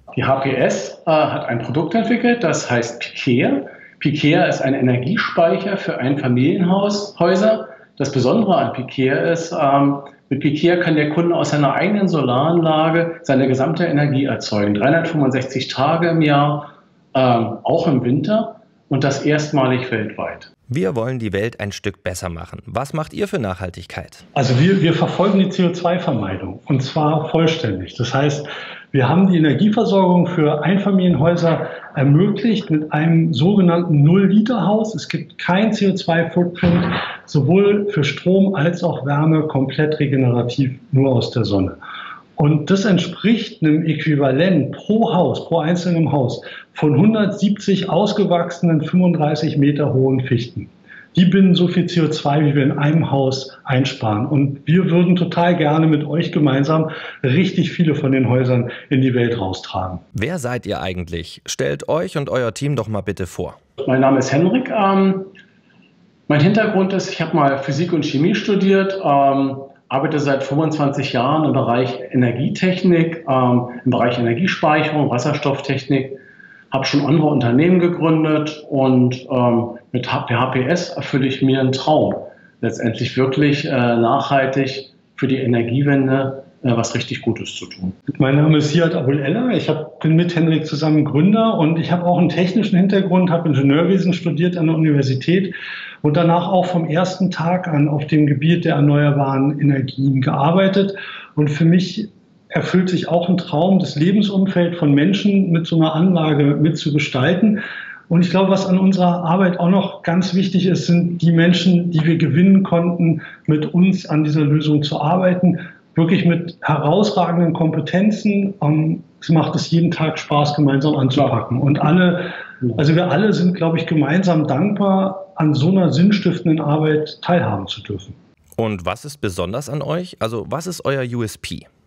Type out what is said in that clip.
Die HPS äh, hat ein Produkt entwickelt, das heißt Pikea. Pikea ist ein Energiespeicher für Einfamilienhäuser. Das Besondere an Pikea ist, ähm, mit Pikea kann der Kunde aus seiner eigenen Solaranlage seine gesamte Energie erzeugen. 365 Tage im Jahr, ähm, auch im Winter und das erstmalig weltweit. Wir wollen die Welt ein Stück besser machen. Was macht ihr für Nachhaltigkeit? Also wir, wir verfolgen die CO2-Vermeidung und zwar vollständig. Das heißt, wir haben die Energieversorgung für Einfamilienhäuser ermöglicht mit einem sogenannten Null-Liter-Haus. Es gibt kein CO2-Footprint, sowohl für Strom als auch Wärme, komplett regenerativ, nur aus der Sonne. Und das entspricht einem Äquivalent pro Haus, pro einzelnem Haus von 170 ausgewachsenen 35 Meter hohen Fichten. Die binden so viel CO2, wie wir in einem Haus einsparen. Und wir würden total gerne mit euch gemeinsam richtig viele von den Häusern in die Welt raustragen. Wer seid ihr eigentlich? Stellt euch und euer Team doch mal bitte vor. Mein Name ist Henrik. Ähm, mein Hintergrund ist, ich habe mal Physik und Chemie studiert. Ähm, arbeite seit 25 Jahren im Bereich Energietechnik, ähm, im Bereich Energiespeicherung, Wasserstofftechnik, habe schon andere Unternehmen gegründet und ähm, mit der HPS erfülle ich mir einen Traum, letztendlich wirklich äh, nachhaltig für die Energiewende was richtig Gutes zu tun. Mein Name ist Siad Abul-Ella. Ich hab, bin mit Henrik zusammen Gründer und ich habe auch einen technischen Hintergrund, habe Ingenieurwesen studiert an der Universität und danach auch vom ersten Tag an auf dem Gebiet der erneuerbaren Energien gearbeitet. Und für mich erfüllt sich auch ein Traum, das Lebensumfeld von Menschen mit so einer Anlage mitzugestalten. Und ich glaube, was an unserer Arbeit auch noch ganz wichtig ist, sind die Menschen, die wir gewinnen konnten, mit uns an dieser Lösung zu arbeiten. Wirklich mit herausragenden Kompetenzen. Es macht es jeden Tag Spaß, gemeinsam anzupacken. Und alle, also wir alle sind, glaube ich, gemeinsam dankbar, an so einer sinnstiftenden Arbeit teilhaben zu dürfen. Und was ist besonders an euch? Also was ist euer USP?